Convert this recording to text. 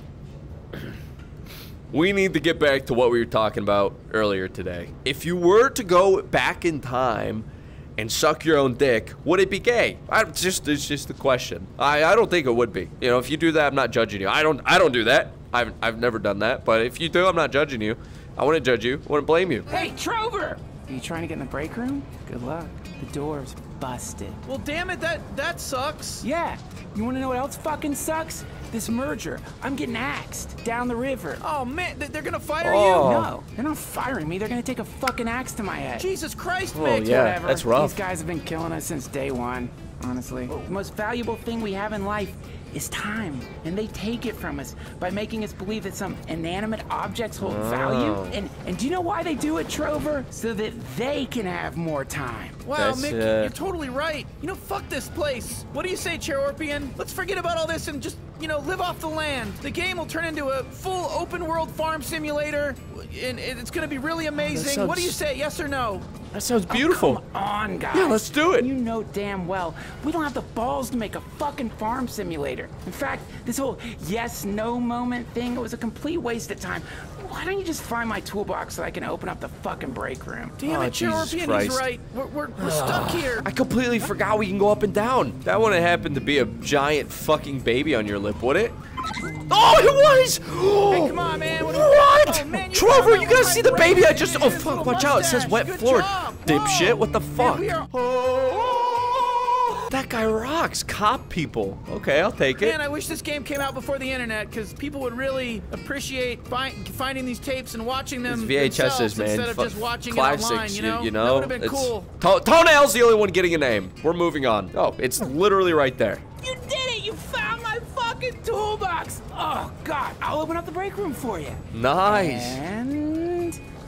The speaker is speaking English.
We need to get back to what we were talking about earlier today. If you were to go back in time and suck your own dick, would it be gay? I just it's just the question. I, I don't think it would be. You know, if you do that, I'm not judging you. I don't I don't do that. I've I've never done that. But if you do, I'm not judging you. I wouldn't judge you. I wouldn't blame you. Hey, Trover! Are you trying to get in the break room? Good luck. The door's busted. Well, damn it, that that sucks. Yeah. You wanna know what else fucking sucks? This merger. I'm getting axed down the river. Oh man, they- they're gonna fire Oh. No, they're not firing me. They're gonna take a fucking axe to my head. Jesus Christ, Oh, Mick. yeah. Whatever. that's rough. These guys have been killing us since day one, honestly. The most valuable thing we have in life is time. And they take it from us by making us believe that some inanimate objects hold value. Oh. And and do you know why they do it, Trover? So that they can have more time. Wow, That's, Mick, uh, you're totally right. You know, fuck this place. What do you say, Chairorpian? Let's forget about all this and just, you know, live off the land. The game will turn into a full open world farm simulator, and it's gonna be really amazing. What do you say, yes or no? That sounds oh, beautiful. Come on, guys. Yeah, let's do it. You know damn well we don't have the balls to make a fucking farm simulator. In fact, this whole yes no moment thing it was a complete waste of time. Why don't you just find my toolbox so I can open up the fucking break room? Damn Oh, it, Jesus Chairorpian, Christ. he's right. We're, we're, we're stuck here. I completely forgot we can go up and down. That wouldn't happen to be a giant fucking baby on your lip, would it? Oh, it was! Hey, come on, man. What? What? Oh, man, you Trover, you that gotta see the baby I just... Oh, fuck, watch out. It says wet Good floor. job. Dipshit, Whoa. what the Man, fuck? we are- That guy rocks. Cop people. Okay, I'll take it. Man, I wish this game came out before the internet because people would really appreciate fi finding these tapes and watching them These VHSs, man. instead of Fu- just watching classics, it online. You know, you, know? that would have been It's- cool. To- Toenail's the only one getting a name. We're moving on. Oh, it's literally right there. You did it! You found my fucking toolbox! Oh, God. I'll open up the break room for you. Nice. And